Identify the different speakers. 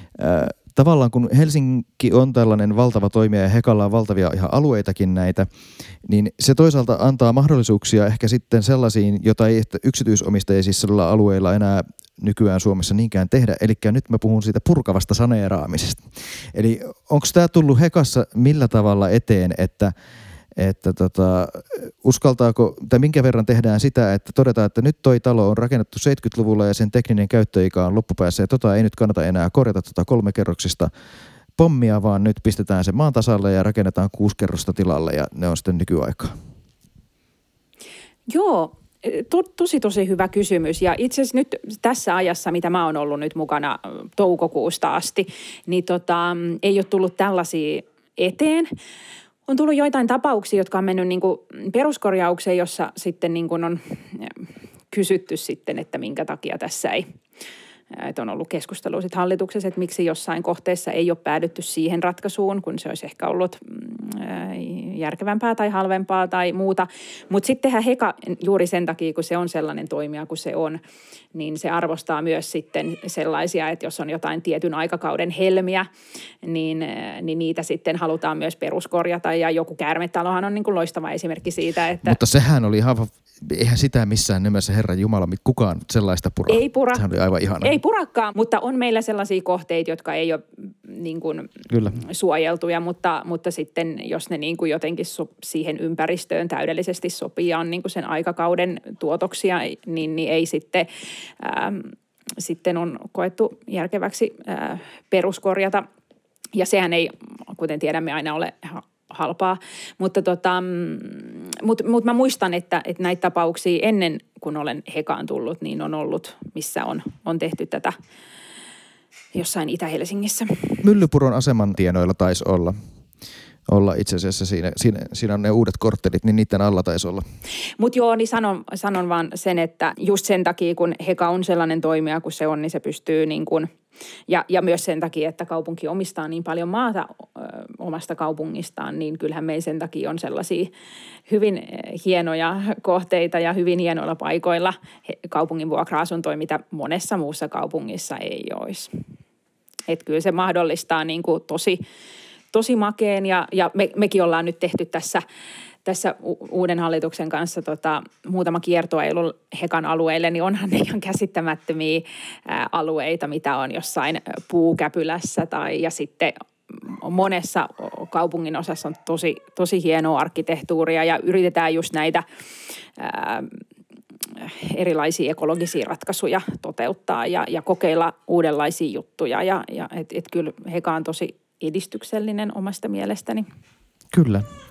Speaker 1: ää, tavallaan kun Helsinki on tällainen valtava toimija ja Hekalla on valtavia ihan alueitakin näitä, niin se toisaalta antaa mahdollisuuksia ehkä sitten sellaisiin, jota ei yksityisomisteisilla alueilla enää nykyään Suomessa niinkään tehdä. Eli nyt mä puhun siitä purkavasta saneeraamisesta. Eli onko tämä tullut Hekassa millä tavalla eteen, että että tota, uskaltaako, tai minkä verran tehdään sitä, että todetaan, että nyt toi talo on rakennettu 70-luvulla ja sen tekninen käyttöikä on loppupäässä ja tota ei nyt kannata enää korjata tota kolmekerroksista pommia, vaan nyt pistetään se maan tasalle ja rakennetaan kuusi kerrosta tilalle ja ne on sitten nykyaikaa.
Speaker 2: Joo, to, tosi tosi hyvä kysymys. Ja itse asiassa nyt tässä ajassa, mitä mä oon ollut nyt mukana toukokuusta asti, niin tota, ei ole tullut tällaisia eteen on tullut joitain tapauksia, jotka on mennyt niin kuin peruskorjaukseen, jossa sitten niin kuin on kysytty sitten, että minkä takia tässä ei että on ollut keskustelua sitten hallituksessa, että miksi jossain kohteessa ei ole päädytty siihen ratkaisuun, kun se olisi ehkä ollut mm, järkevämpää tai halvempaa tai muuta. Mutta sittenhän Heka juuri sen takia, kun se on sellainen toimija kuin se on, niin se arvostaa myös sitten sellaisia, että jos on jotain tietyn aikakauden helmiä, niin, niin niitä sitten halutaan myös peruskorjata. Ja joku käärmetalohan on niin kuin loistava esimerkki siitä, että...
Speaker 1: Mutta sehän oli ihan eihän sitä missään nimessä Herra Jumala kukaan sellaista pura.
Speaker 2: Ei pura.
Speaker 1: Sehän oli aivan ihana.
Speaker 2: Ei purakaan, mutta on meillä sellaisia kohteita, jotka ei ole niin kuin Kyllä. suojeltuja, mutta, mutta sitten jos ne niin kuin jotenkin so, siihen ympäristöön täydellisesti sopii ja on niin kuin sen aikakauden tuotoksia, niin, niin ei sitten, ähm, sitten on koettu järkeväksi äh, peruskorjata. Ja sehän ei, kuten tiedämme, aina ole halpaa. Mutta tota, mm, mut, mä muistan, että, että näitä tapauksia ennen kun olen Hekaan tullut, niin on ollut, missä on, on tehty tätä jossain Itä-Helsingissä.
Speaker 1: Myllypuron aseman tienoilla taisi olla olla itse asiassa siinä, siinä, siinä on ne uudet korttelit, niin niiden alla taisi olla.
Speaker 2: Mutta joo, niin sanon, sanon vaan sen, että just sen takia, kun Heka on sellainen toimija kuin se on, niin se pystyy niin kuin, ja, ja myös sen takia, että kaupunki omistaa niin paljon maata ö, omasta kaupungistaan, niin kyllähän meillä sen takia on sellaisia hyvin hienoja kohteita ja hyvin hienoilla paikoilla kaupungin vuokra-asuntoja, mitä monessa muussa kaupungissa ei olisi. Että kyllä se mahdollistaa niin kuin tosi tosi makeen ja, ja me, mekin ollaan nyt tehty tässä, tässä uuden hallituksen kanssa tota, muutama kiertoilu Hekan alueille, niin onhan ne ihan käsittämättömiä ää, alueita, mitä on jossain puukäpylässä tai ja sitten monessa kaupungin osassa on tosi, tosi hienoa arkkitehtuuria ja yritetään just näitä ää, erilaisia ekologisia ratkaisuja toteuttaa ja, ja kokeilla uudenlaisia juttuja. Ja, ja et, et kyllä Heka on tosi edistyksellinen omasta mielestäni.
Speaker 1: Kyllä.